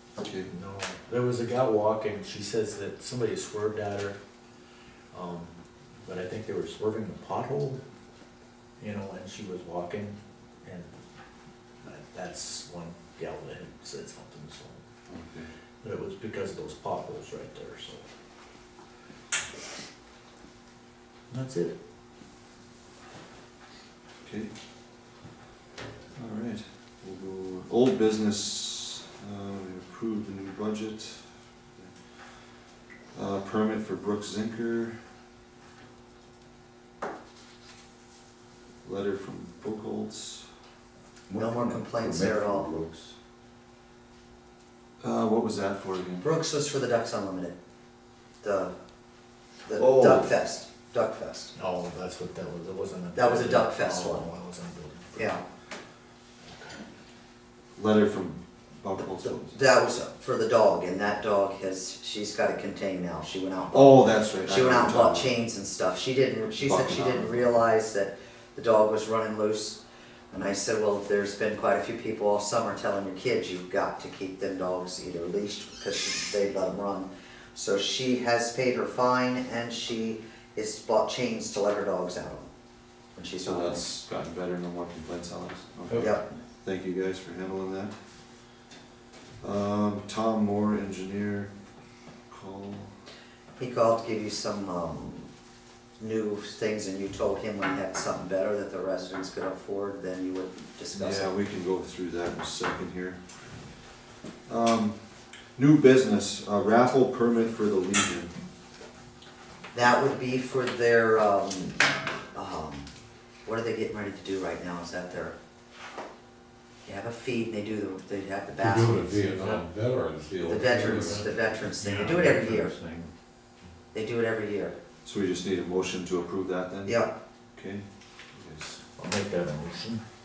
Okay, No, there was a guy walking, she says that somebody swerved at her. Um, but I think they were swerving the pothole, you know, and she was walking and that- that's one gal that had said something, so. okay. But it was because of those potholes right there, so. That's it. Okay. All right, we'll go, old business, uh, we approved the new budget. Uh, permit for Brooks Zinker. Letter from Buchholz. No more complaints there at all. Brooks. Uh, what was that for again? Brooks was for the Ducks Unlimited. The, the Oh. Duck Fest, Duck Fest, Oh, that's what that was, it wasn't a. That was a duck fest Oh, one. it wasn't a building. yeah. Letter from Buchholz. So That was for the dog, and that dog has, she's got it contained now, she went out. Oh, that's right. I She went out and bought remember. chains and stuff, she didn't, she said she Bucking out. didn't realize that the dog was running loose. And I said, well, there's been quite a few people all summer telling your kids you've got to keep them dogs either leashed because they let them run. So she has paid her fine and she is bought chains to let her dogs out on. When she's So on it. that's gotten better, no more complaints on us. Okay. Yep. Thank you guys for handling that. Um, Tom Moore, engineer, call. He called to give you some, um, new things and you told him when you had something better that the residents could afford, then you would discuss Yeah, it. we can go through that in a second here. Um, new business, a raffle permit for the Legion. That would be for their, um, um, what are they getting ready to do right now? Is that their? They have a feed and they do, the- they have the We're doing a baskets. Vietnam veterans deal. The veterans, the veterans thing, they do it every year, they do it every year. So we just need a motion to approve that then? Yep, Okay. Yes. I'll make that a motion.